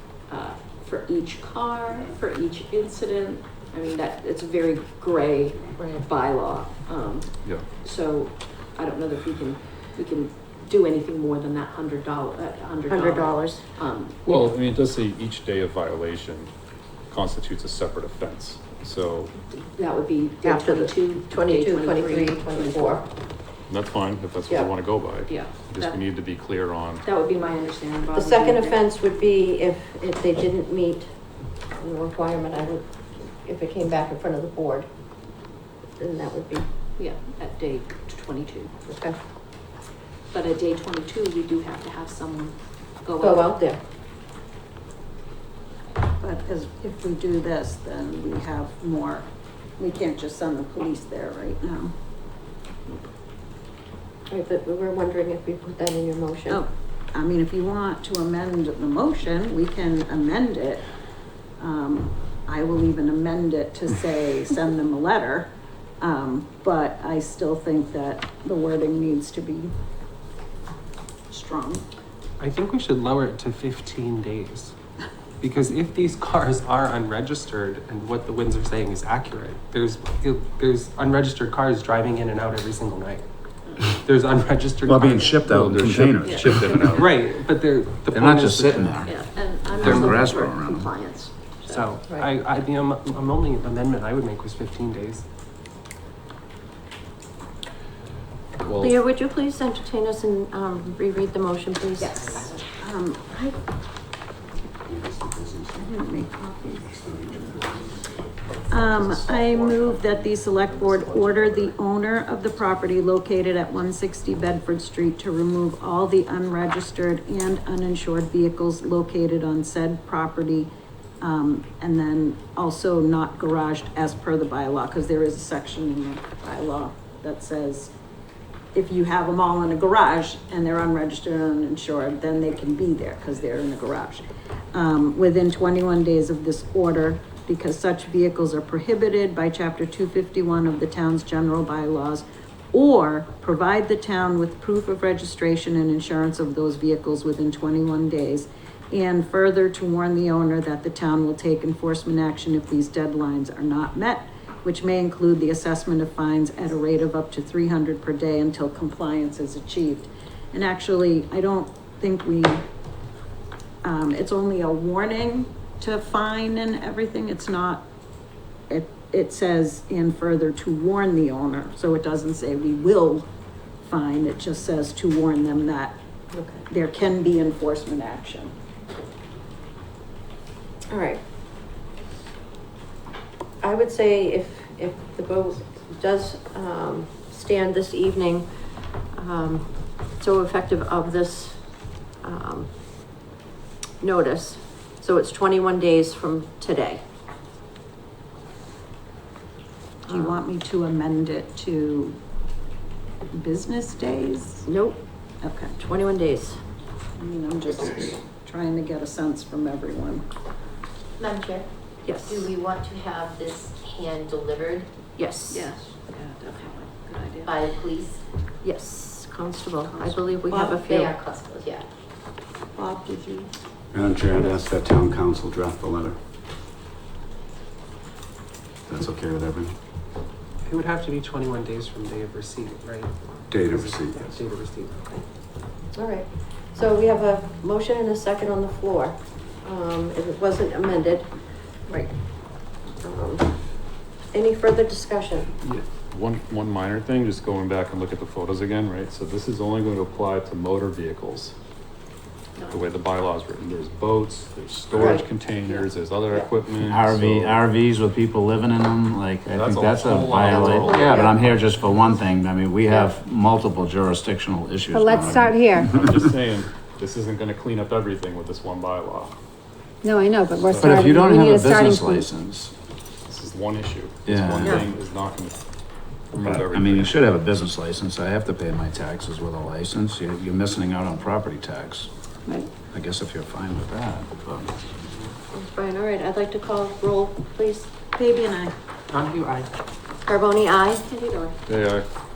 uh, for each car, for each incident. I mean, that, it's a very gray Right. bylaw, um, Yeah, so I don't know that we can, we can do anything more than that hundred dollar, uh, hundred dollar. Hundred dollars. Um, well, I mean, it does say each day of violation constitutes a separate offense, so that would be day After the twenty-two, day 22, 23, 24. that's fine, if that's what Yeah. we wanna go by. Yeah, Just that- we need to be clear on, That would be my understanding, Bob. The second offense would be if, if they didn't meet the requirement, I would, if it came back in front of the board, then that would be, Yeah, at day twenty-two. okay, But at day twenty-two, we do have to have someone go go out. out there. But as, if we do this, then we have more, we can't just send the police there right now. Right, but we were wondering if we put that in your motion. Oh, I mean, if you want to amend the motion, we can amend it. Um, I will even amend it to say, send them a letter. Um, but I still think that the wording needs to be strong. I think we should lower it to 15 days. Because if these cars are unregistered and what the winds are saying is accurate, there's there's unregistered cars driving in and out every single night. There's unregistered Well, cars. being shipped out well, in they're shipped, containers. shipped in and out. Right, but they're the They're not point just is that- sitting there. Yeah, and I'm There's also grass for growing around them. compliance. So Right. I, I the um, um, only amendment I would make was 15 days. Well, Leah, would you please entertain us and, um, reread the motion, please? Yes. Um, I. I didn't make copies. Um, I move that the select board order the owner of the property located at one sixty Bedford Street to remove all the unregistered and uninsured vehicles located on said property. Um, and then also not garaged as per the bylaw, because there is a section in the bylaw that says if you have them all in a garage and they're unregistered and uninsured, then they can be there because they're in the garage. Um, within twenty-one days of this order, because such vehicles are prohibited by chapter two fifty-one of the town's general bylaws, or provide the town with proof of registration and insurance of those vehicles within twenty-one days, and further to warn the owner that the town will take enforcement action if these deadlines are not met, which may include the assessment of fines at a rate of up to three hundred per day until compliance is achieved. And actually, I don't think we, um, it's only a warning to fine and everything, it's not, it, it says, and further to warn the owner, so it doesn't say we will fine, it just says to warn them that Okay, there can be enforcement action. all right. I would say if, if the vote does, um, stand this evening, um, so effective of this, um, notice, so it's twenty-one days from today. Do you want me to amend it to business days? Nope, Okay, twenty-one days. I mean, I'm just trying to get a sense from everyone. Madam Chair, Yes, do we want to have this hand-delivered yes. Yes, yeah, definitely, good idea. by the police? Yes, constable, I believe we have a Well, They few. are constables, yeah. Bob, did you? Madam Chair, I'd ask that town council draft the letter. That's okay with everyone? It would have to be 21 days from day of receipt, right? Date of receipt, yes. Day of receipt, okay. All right, so we have a motion and a second on the floor. Um, if it wasn't amended. Right. Um, Any further discussion? Yeah, One, one minor thing, just going back and look at the photos again, right? So this is only going to apply to motor vehicles. The way the bylaw is written, there's boats, there's storage Right. containers, there's other Yeah. equipment. RV, so- RVs with people living in them, like, I That's think a that's a whole lot. That's violation. a Yeah, but I'm here just for one thing. I mean, we have multiple jurisdictional issues. But let's now. start here. I'm just saying, this isn't gonna clean up everything with this one bylaw. No, I know, but we're starting. But if you don't we have need a starting business point. license, This is one issue. This Yeah. one Yeah. thing is not gonna remove I everything. mean, you should have a business license. I have to pay my taxes with a license. You're, you're missing out on property tax. Right. I guess if you're fine with that, but. Thanks, Brian, all right, I'd like to call roll, please. Baby and I. Donahue, aye. Carboni, aye? Candida. They are.